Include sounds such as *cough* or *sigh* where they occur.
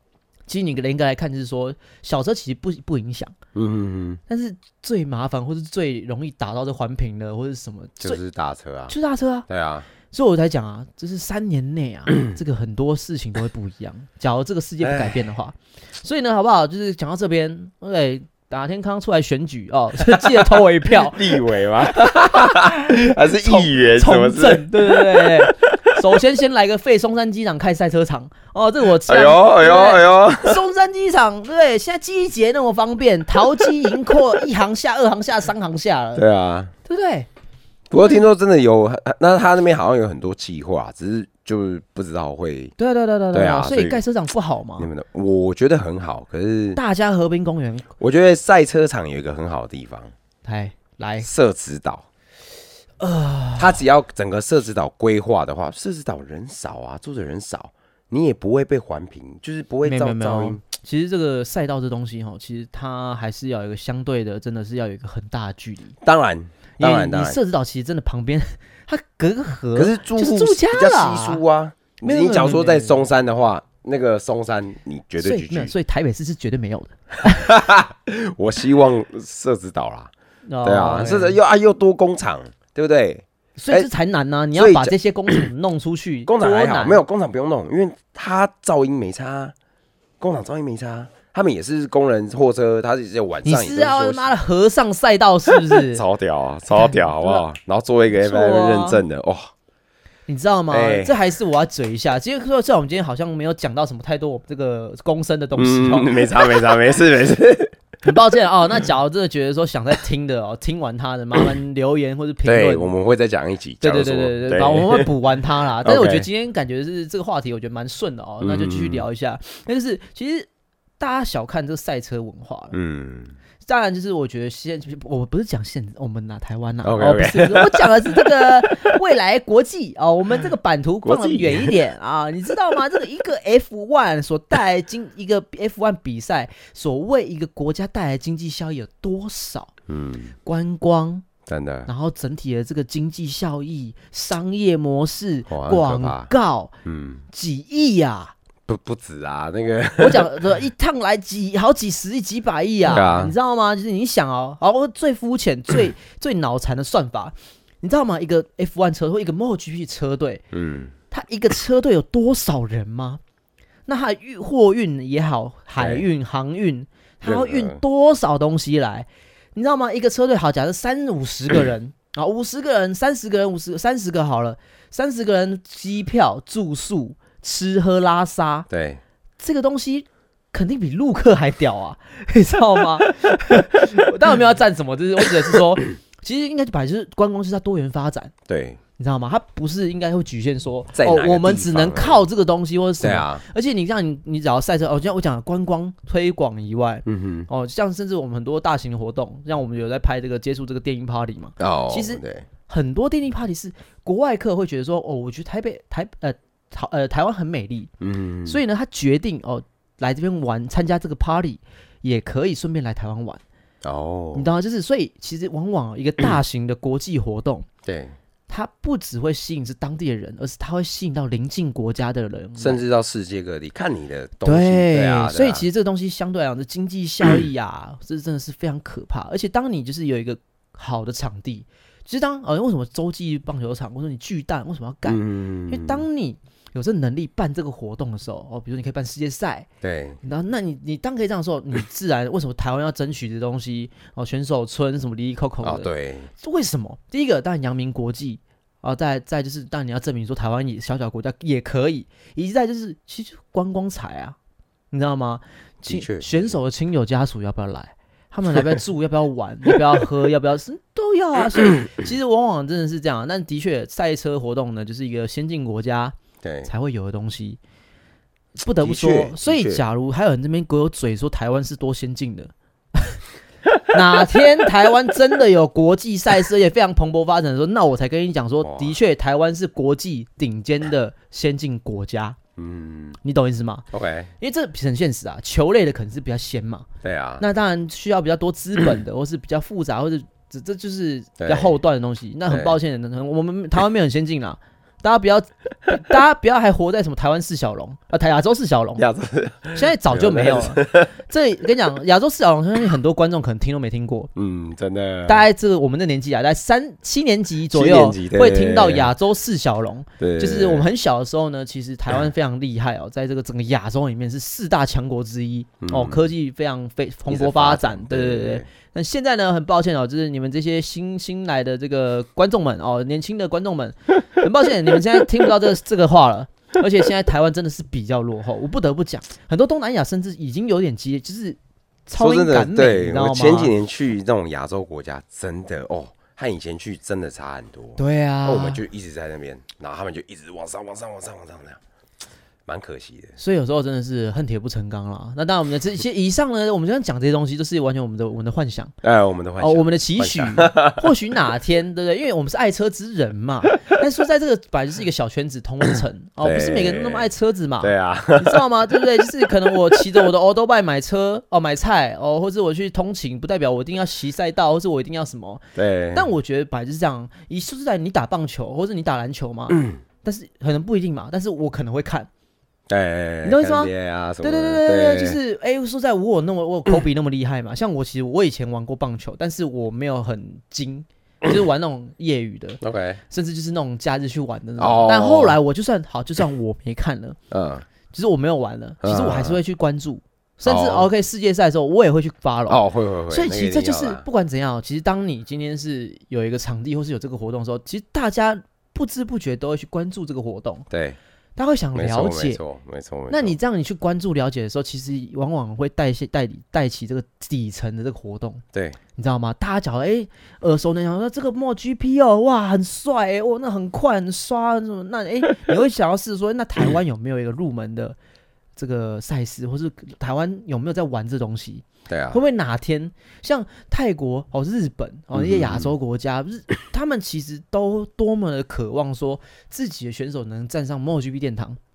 其实你严格来看，就是说小车其实不不影响，嗯嗯嗯，但是最麻烦或是最容易打到这环评的或者什么，就最是大车啊，就是大车啊，对啊，，所以我才讲啊，就是三年内啊，这个很多事情都会不一样。假如这个世界不改变的话，所以呢，好不好？就是讲到这边，OK，打天康出来选举哦，记得投我一票立委 *laughs* 吗？还是从议员 *laughs* 什么从之类的？政，对对对对。首先先来个废松山机场开赛车场哦，这个我哎呦哎呦哎呦！呦，松山机场对不对，现在机捷那么方便，淘机盈阔一行下、二行下、三行下了，对啊，对不对？不过听说真的有，那他那边好像有很多计划，只是就是不知道会对啊对啊对啊对对啊，啊所所以以嗯盖车场不好嘛你，们的，我觉得很好。可是大家河滨公园，我觉得赛车场有一个很好的地方，来来，社子岛。呃，他只要整个社子岛规划的话，社子岛人少啊，住的人少，你也不会被环评，就是不会没有造没有没哦噪有音。，其实这个赛道这东西哈，其实它还是要有一个相对的，真的是要有一个很大的距离。当然，因当为然，你当然。设置岛其实真的旁边 *laughs* 它隔个河，可是住户就是住家比较啦稀疏啊。没有没有你假如说没有没在有松山的话，那个松山你绝所对以拒没有，绝。所以台北市是绝对没有的。 *laughs* 我希望社子岛啦，哦对啊，社的子，又啊又多工厂，对不对？所以哎这才难呢、啊你要所以把讲这些工厂弄出去， *coughs* 工厂还多好，难没有工厂不用弄，因为它噪音没差啊，工厂噪音没差啊。他们也是工人货车，他也是晚你上也是在要他休息妈的河上赛道是 *laughs* 不是？超屌啊，超屌 *laughs* 好不好？然后做一个不错 F 啊 M 认证的，哇，你知道吗？哎这还是我要嘴一下。其实说虽然我们今天好像没有讲到什么太多我们这个公生的东西哦，嗯，没差没 *laughs* 差，没事没事。很抱歉哦。那假如真的觉得说想再听的哦，听完他的，麻烦留言或者评对，论我。们会再讲一集，对假如对对说对对，然后我们会补完它啦。但是我觉得今天感觉是这个话题，我觉得蛮顺的哦，那就嗯继续聊一下。那就是其实大家小看这赛车文化了， *laughs* 嗯，当然就是我觉得现我不是讲现我们呐台湾呐， OK，哦 OK 不是，不是我讲的是这个未来国际哦，我们这个版图 *laughs* 国放际得远一点啊，你知道吗？这个一个 F one 所带来经 *laughs* 一个 F one 比赛所为一个国家带来经济效益有多少？嗯，观光。真的，然后整体的这个经济效益、商业模式、哇很可怕广告嗯，几亿啊呀、不不止啊，那个 *laughs* 我讲的一趟来几好几十亿、几百亿啊，对啊你知道吗？就是你想哦，好，我最肤 *laughs* 浅、最最脑残的算法，你知道吗？一个 F1 车或一个 MotoGP 车队，嗯，它一个车队有多少人吗？那它运货运也好，海运、航运，它要运任何多少东西来？你知道吗？一个车队好，假设三五十个嗯人啊，五十个人、三十个人、五十三十个好了，三十个人机票、住宿、吃喝拉撒，对，这个东西肯定比陆客还屌啊， *laughs* 你知道吗？我当然没有要站什么，就是我指的是 *coughs* 说，其实应该就本来就是观光就是要多元发展。对，你知道吗？它不是应该会局限说在哦哪，个我们地只方能而已靠这个东西或者什对么。啊，而且你像你，你只要赛车哦，就像我讲的观光推广以外，嗯哦，像甚至我们很多大型的活动，像我们有在拍这个接触这个电影 party 嘛，哼，哦，其实对，很多电影 party 是国外客会觉得说哦，我觉得台北台呃台呃台湾很美丽，嗯，所以呢，他决定哦来这边玩，参加这个 party 也可以顺便来台湾玩，哦你，知道吗？就是所以其实往往一个大型的国际活动，对，它不只会吸引是当地的人，而是它会吸引到邻近国家的人来，甚至到世界各地看你的东西，嗯对对啊，所以其实实这个东西相对来讲的经济效 *coughs* 益啊，这真的是非常可怕。而且当你就是有一个好的场地，其实当呃为什么洲际棒球场，或者说你巨蛋为什么要盖？嗯因为当你有这能力办这个活动的时候，哦，比如你可以办世界赛，对然后那你你当可以这样说，你自然为什么台湾要争取的东西哦，选手村什么离离扣扣的，哦对，为什么？第一个当然扬名国际啊，再来再来就是当然你要证明说台湾也小小国家也可以，以及再来就是其实观光财啊，你知道吗？亲确选手的亲友家属要不要来？他们来不要住，要不要玩，要不要喝，要不 *laughs* 要是都要啊。所以其实往往真的是这样，啊但的确赛车活动呢，就是一个先进国家对才会有的东西。不得不的说确，所以的确假如还有人这边给我嘴说台湾是多先进的，哪天台湾真的有国际赛事，而且非常蓬勃发展的时候，那我才跟你讲说哇，的确台湾是国际顶尖的先进国家，嗯你懂意思吗？ ，OK，因为这很现实啊，球类的可能是比较先嘛，对啊，那当然需要比较多资本 *clears throat* 的，或是比较复杂，或者这这就是比对较后段的东西。那很对抱歉，我们台湾没有很先进啦， *laughs* 大家不要，大家不要还活在什么台湾四小龙啊，台亚洲四小龙，要子，现在早就没有了。 *laughs* 这跟你讲，亚洲四小龙，相信很多观众可能听都没听过。嗯，真的，大概这个我们的年纪啊，大概三七年级左七右年级对会听到亚洲四小龙，对嗯就是我们很小的时候呢，其实台湾非常厉害哦，在这个整个亚洲里面是四大强国之一哦，嗯科技非常非蓬一直勃发展，对对对对。那现在呢，很抱歉哦，就是你们这些新新来的这个观众们哦，年轻的观众们，很抱歉，你们现在听不到这这个话了。而且现在台湾真的是比较落后，我不得不讲，很多东南亚甚至已经有点接，就是超说英真的赶，美，你对知道吗我？前几年去那种亚洲国家，真的哦，和以前去真的差很多。对啊，那我们就一直在那边，然后他们就一直往上、往上、往上、往上那样，蛮可惜的。所以有时候真的是恨铁不成钢啦。那当然，我们的这些以上呢，我们刚刚讲这些东西，都是完全我们的我们的幻想哎，我们的幻哦，我想，们的期许， *laughs* 或许哪天，对不对？因为我们是爱车之 *laughs* 人嘛。但是说在这个本来就是一个小圈子，同 *coughs* 温层哦，不是每个人都那么爱车子嘛，对啊， *laughs* 你知道吗？对不对？就是可能我骑着我的 o d o b i 买车哦，买菜哦，或者我去通勤，不代表我一定要骑赛道，或者我一定要什么。对，但我觉得本来就是这样，以说实在，你打棒球或者你打篮球嘛，嗯但是可能不一定嘛，但是我可能会看。对，你懂我意思吗干爹啊，什对么对的对对对对，就是哎、说实在我有那么我有科比那么厉害 *coughs* 嘛？像我其实我以前玩过棒球，但是我没有很精，就是玩那种业余的， OK，甚至就是那种假日去玩的那种。哦但后来我就算好，就算我没看了，嗯，就是我没有玩了，其实我还是会去关注，甚至哦 OK 世界赛的时候我也会去 follow。哦，会会会，所以那个其实一这定就要是啦不管怎样，其实当你今天是有一个场地或是有这个活动的时候，其实大家不知不觉都会去关注这个活动，对，他会想没错了没解错没错没错。那你这样你去关注了解的时候，其实往往会带些带带起这个底层的这个活动，对你知道吗？大家讲哎耳熟能详，说这个莫 GP 哦，哇很帅哎，哦那很快很刷什么，那哎你会想要试说，那台湾有没有一个入门的这个赛事，或是台湾有没有在玩这东西？对啊会不，会哪天像泰国哦、日本哦那些嗯亚洲国家，日他们其实都多么的渴望说自己的选手能站上 MotoGP 殿堂，